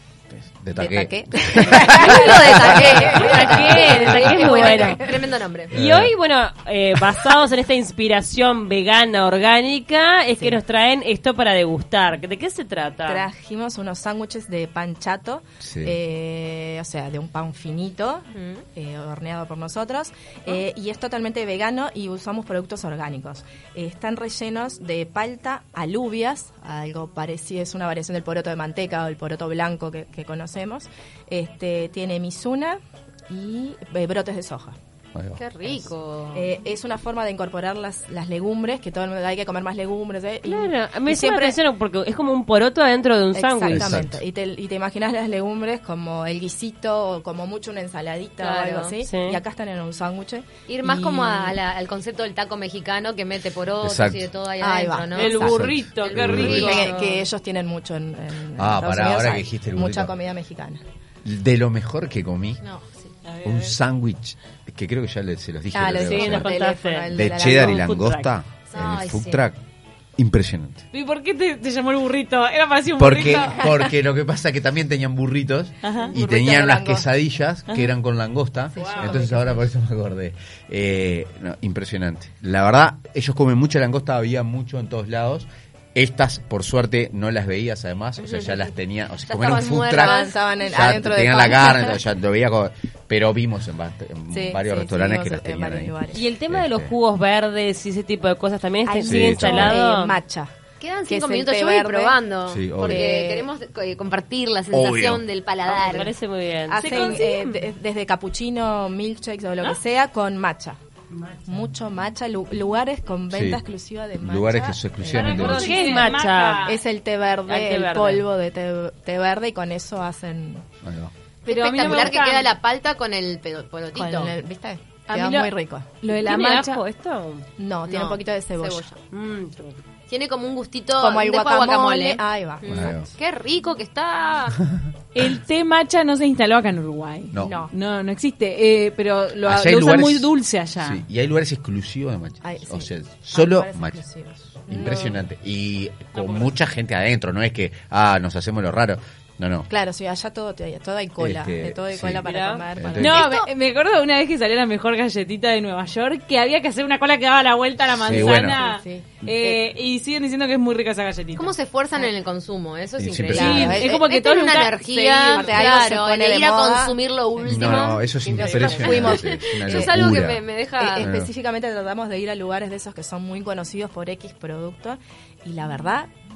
de ¿De taqué. taqué? Mucho de taqué. De taqué, de taqué es muy bueno. Tremendo nombre. Y hoy, bueno, eh, basados en esta inspiración vegana, orgánica, es que nos traen esto para degustar. ¿De qué se trata? Trajimos unos sándwiches de pan chato, Sí. eh, o sea, de un pan finito, eh, horneado por nosotros, eh, y es totalmente vegano y usamos productos orgánicos. Eh, están rellenos de palta, alubias, algo parecido, es una variación del poroto de manteca o el poroto blanco que, que conocemos. Este, tiene misuna y eh, brotes de soja. Ahí va. Qué rico. Eh, es una forma de incorporar las, las legumbres, que todo el mundo hay que comer más legumbres. eh, y- Claro, y me siempre atención porque es como un poroto adentro de un sándwich. Exactamente. Exacto. Y te, y te imaginas las legumbres como el guisito o como mucho una ensaladita o Claro, algo así. sí. Y acá están en un sándwich. Ir más Y- como a la- al concepto del taco mexicano que mete por otros Exacto. y de todo ahí Ahí adentro, va. ¿no? El Exacto. burrito, El qué Y rico. burrito. Que, que ellos tienen mucho en, en Ah, Estados pará, Unidos, ahora hay que dijiste el Mucha burrito. comida mexicana. De lo mejor que comí, No, sí. un sándwich, que creo que ya le- se los dije. Ah, creo lo sí, que o sea, dijimos nos por contaste. teléfono. el de la cheddar y langosta. langosta, Ay, el food sí. track. Impresionante. ¿Y por qué te, te llamó el burrito? Era parecido un Porque, burrito. porque lo que pasa es que también tenían burritos y Burrito tenían de las langosta. quesadillas que eran con langosta. Entonces ahora por eso me acordé. Eh, no, impresionante. La verdad, ellos comen mucha langosta, había mucho en todos lados. Estas, por suerte, no las veías además, o sea, ya las tenía, o sea, Ya como era un estaban food muertas, truck, estaban en- ya adentro del tenían la pan. carne, entonces ya lo veía, como- pero vimos en, bast- en Sí, varios sí, restaurantes sí, que vimos las en tenían varios ahí. lugares. Y el tema de los Este. jugos verdes y ese tipo de cosas también Este está Hay sigue mucho, instalado. eh, matcha. Quedan que es cinco el minutos, té yo voy a ir verde. probando. Sí, obvio. porque Eh, queremos eh, compartir la sensación Obvio. del Me paladar. parece muy bien. Se Hacen eh, consiguen. de- desde capuchino, milkshakes o lo que sea con matcha. Mucho matcha, lu- lugares con venta Sí. exclusiva de eh, matcha. Eh, Lugares que son exclusivamente Ahora me acuerdo de- ¿Qué es macha? Es el té verde, Ah, el el, té verde. polvo de té, té verde y con eso hacen Ahí va. Pero a mí no me Espectacular gusta. que queda la palta con el pe- porotito. con el, ¿viste? A Queda mí lo- muy rico. Lo de la ¿Tiene macha. ajo esto? No, tiene No, un poquito de cebolla. Mm. Tiene como un gustito Como el de guacamole. guacamole. Ahí va. Mm. Ahí va. Qué rico que está. El té macha no se instaló acá en Uruguay. No. No. No, no existe. Eh, pero lo, Allá lo hay usan lugares- muy dulce allá. Sí, y hay lugares exclusivos de matcha. Ay, O sí. sea, Hay solo lugares matcha. exclusivos. Impresionante. Y con mucha gente adentro, no es que, ah, nos hacemos lo raro. No, no. Claro, sí, allá todo, te- todo hay cola. Este, de todo hay sí. cola para Mirá. comer. para- Entonces- No, me, me acuerdo una vez que salió la mejor galletita de Nueva York, que había que hacer una cola que daba la vuelta a la Sí, manzana. bueno. Sí, Eh, y siguen diciendo que es muy rica esa galletita. ¿Cómo se esfuerzan en el consumo? Eso es Sí, increíble. impresionante. Claro, es Eh, como que meten todos una nunca- Sí, energía, aparte algo se claro, pone de de ir a moda. consumir lo último. No, no, eso es Nosotros impresionante. fuimos. una Eso es algo que locura. me, me deja. Eh, específicamente tratamos de ir a lugares de esos que son muy conocidos por X producto. Y la verdad